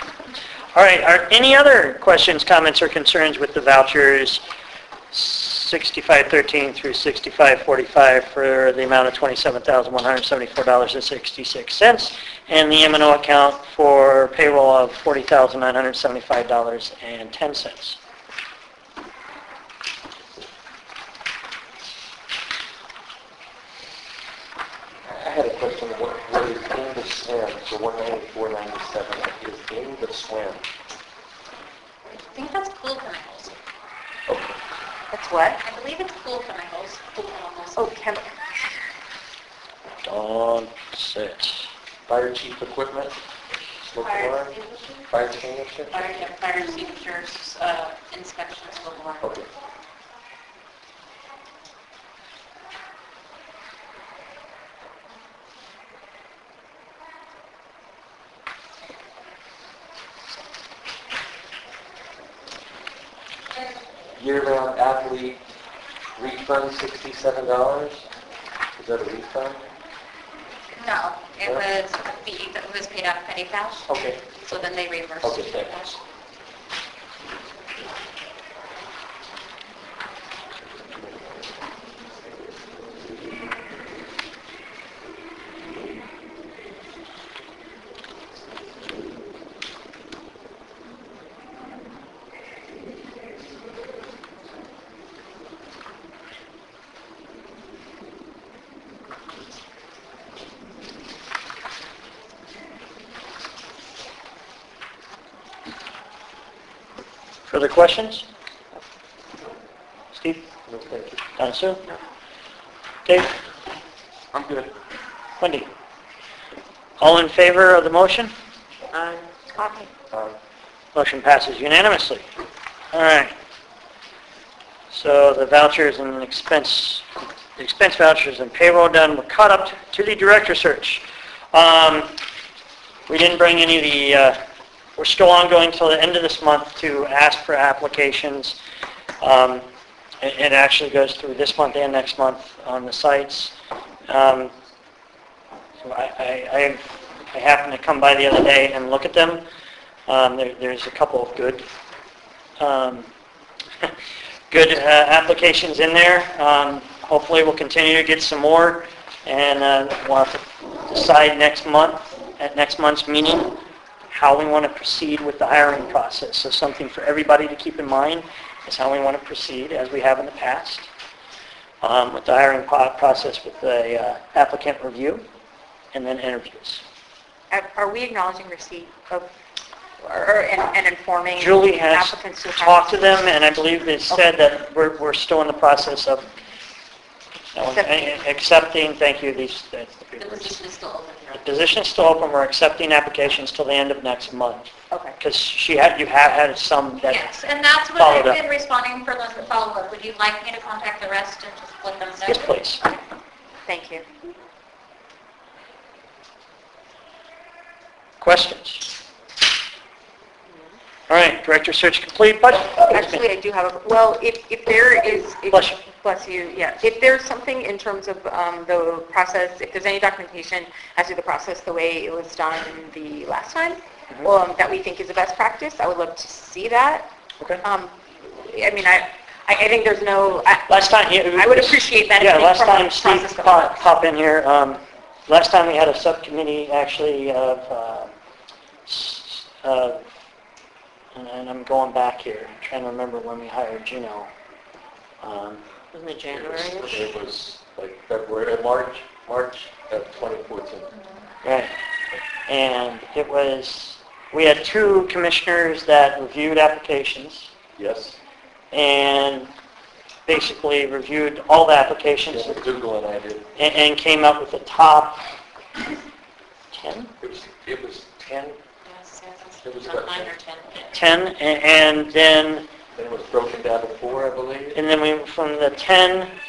All right, are any other questions, comments, or concerns with the vouchers 6513 through 6545 for the amount of $27,174.66 and the m and O account for payroll of $40,975.10? I had a question, what, what is in the swim, the one ninety-four ninety-seven, is in the swim? I think that's cool chemicals. Okay. That's what? I believe it's cool chemicals. Cool chemicals. Oh, chem, Don't sit. Fire chief equipment, smoke Fire alarm, extinguishers. fire extinguisher? Fire, yeah, fire extinguishers, uh, inspections, blah, blah, blah. Okay. Year-round athlete refund sixty-seven dollars? Is that a refund? No, it was a fee that was paid out of petty cash, Oh. Okay. so then they reversed Okay, it to thank you. cash. Further questions? Steve? No, thank you. Donna Sue? Dave? I'm good. Wendy? All in favor of the motion? okay. Um, Motion passes unanimously. All right. So the vouchers and expense, the expense vouchers and payroll done, we're caught up to the director search. Um, We didn't bring any of the, uh, we're still ongoing till the end of this month to ask for applications. Um, It it actually goes through this month and next month on the sites. Um, so I, I, I- I happened to come by the other day and look at them. Um, there, there's a couple of good, um, good uh, applications in there. Um, hopefully we'll continue to get some more and uh, we'll have to decide next month, at next month's meeting, how we want to proceed with the hiring process. So something for everybody to keep in mind is how we want to proceed as we have in the past um, with the hiring po- process with the uh, applicant review and then interviews. Are- Are we acknowledging receipt of, or- or, and and informing Julie has applicants who have... talked to them, and I believe they said that we're, we're still in the process of no, Accepting. accepting, thank you, these, that's the The big words. position is still open. The position is still open, we're accepting applications till the end of next month, Okay. because she had, you have had some that, Yes, and that's what Followed I've up. been responding for those that follow up. Would you like me to contact the rest and just let them know? yes, please. Thank you. Questions? All right, director search complete, budget. Actually, I do have, a well, if, if there is... if- Bless you. Bless you, yeah. If there's something in terms of um, the process, if there's any documentation as to the process, the way it was done the last time, Mm-hmm. um, that we think is the best practice, I would love to see that. Okay. Um, I mean, I, I I think there's no, I- Last time, yeah. it I would was- appreciate that if Yeah, they last promote time Steve process of pop work. pop in here, um, last time we had a subcommittee actually of, uh, s- uh, and and I'm going back here, I'm trying to remember when we hired Gino. Um, Wasn't it It was- it was like February, uh, March, March of 2014. Right. And it was, we had two commissioners that reviewed applications Yes? and basically reviewed all the applications Yeah, Dougal and I did. and- and came up with the top 10? It was, it was 10, Yes, yes, It was yes. about Nine ten. or 10. 10, a- and then, then it was broken down to four, I believe. and then we, from the 10,